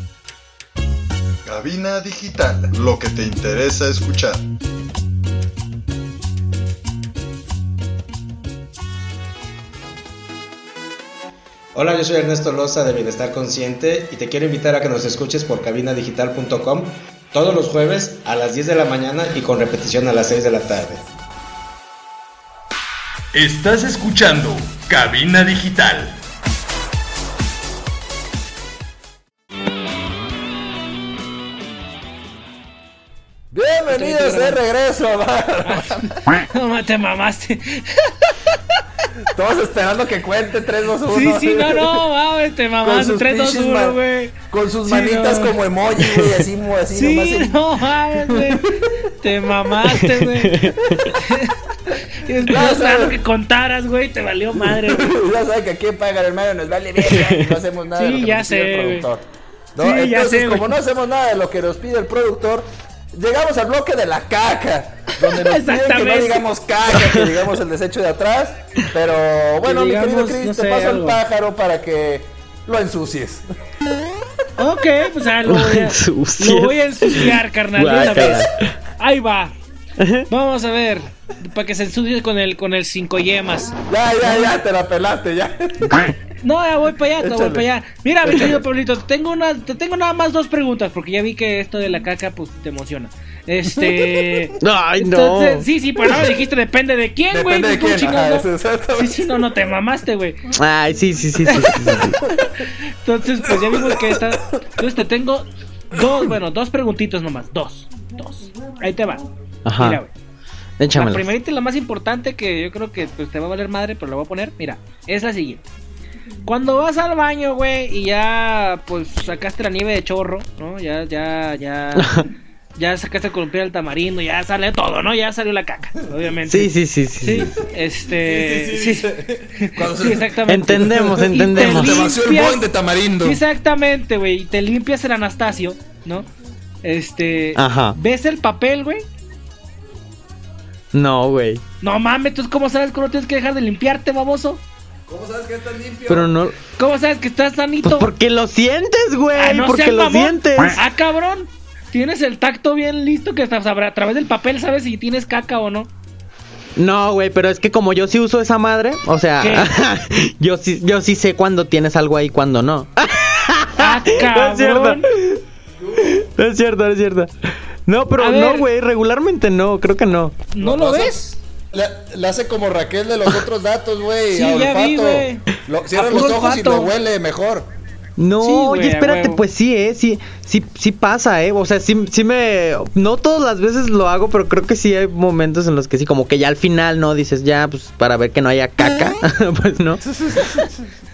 Cabina Digital, lo que te interesa escuchar. Hola, yo soy Ernesto Loza de Bienestar Consciente y te quiero invitar a que nos escuches por cabinadigital.com todos los jueves a las 10 de la mañana y con repetición a las 6 de la tarde. Estás escuchando Cabina Digital. Bienvenidos de regreso. va. No, te mamaste. Todos esperando que cuente 3, 2, 1. Sí, sí, no, no, mames, te mamaste. 3, 2, pinches 1, man- güey. Con sus Sí, manitas no. como emoji, güey, así, mo- así nomás. Sí, en- no mames, güey. Te mamaste, güey. Estás esperando que contaras, güey, te valió madre. güey. ya saben que aquí pagan el Mario nos vale bien, no hacemos nada de Sí, lo que ya nos pide sé, el güey. productor. ¿no? Sí, ya Entonces, sé, güey. como no hacemos nada de lo que nos pide el productor, llegamos al bloque de la caca, donde nos piden que no Exactamente. digamos caca, que digamos el desecho de atrás, pero bueno, Que mi querido digamos, Chris, no te sé, paso el algo. pájaro para que lo ensucies. Ok, pues ah, lo, voy a, Ensucias. lo voy a ensuciar, carnal, de una Guácala. vez. Ahí va. Vamos a ver. Para que se ensucie con el con el cinco yemas. Ya, ya, ya, te la pelaste, ya. No, ya voy para allá, ya voy Échale. para allá. Mira, mi Échale. querido Pablito, te tengo una, te tengo nada más dos preguntas, porque ya vi que esto de la caca, pues te emociona. Este. Ay, no. Entonces, sí, sí, pues no me dijiste, depende de quién, güey. Depende de tú, quién. Ajá, chingado. eso, exactamente. Sí, sí, no, no te mamaste, güey. Ay, sí, sí, sí, sí. sí, sí, sí. Entonces, pues ya vimos que está. Entonces te tengo dos, bueno, dos preguntitos nomás. Dos, dos. Ahí te va. Ajá. Mira, güey. La Échamela. primerita y la más importante que yo creo que pues, te va a valer madre, pero la voy a poner. Mira, es la siguiente. Cuando vas al baño, güey, y ya pues sacaste la nieve de chorro, ¿no? Ya, ya, ya. ya sacaste el columpio del tamarindo, ya sale todo, ¿no? Ya salió la caca, obviamente. Sí, sí, sí, sí. Sí, sí. este. Sí, Sí, exactamente. Entendemos, Y te entendemos. Te vació el limpias- boing de tamarindo. Exactamente, güey. Y te limpias el Anastasio, ¿no? Este. Ajá. ¿Ves el papel, güey? No, güey. No mames, ¿tú cómo sabes que no tienes que dejar de limpiarte, baboso? ¿Cómo sabes que estás limpio? Pero no. ¿Cómo sabes que estás sanito? Pues porque lo sientes, Ah, güey. no porque seas lo mamón. sientes. Ah, cabrón. Tienes el tacto bien listo que hasta sabrá- a través del papel sabes si tienes caca o no. No, güey, pero es que como yo sí uso esa madre, o sea, yo sí, yo sí sé cuándo tienes algo ahí y cuándo no. Ah, No es cierto. cabrón. No es cierto, no es cierto. No, pero A no, ver. güey, regularmente no, creo que no. ¿No lo o sea, ves? Le, le hace como Raquel de los otros datos, güey. Sí, a ya vi, olfato. güey. Lo- Cierra A los puro ojos y olfato. lo huele mejor. No, Sí, güey, oye, a espérate, huevo. pues sí, eh, sí, sí, sí pasa, eh. O sea, sí, sí me. No todas las veces lo hago, pero creo que sí hay momentos en los que sí, como que ya al final, ¿no? Dices, ya, pues para ver que no haya caca, pues no.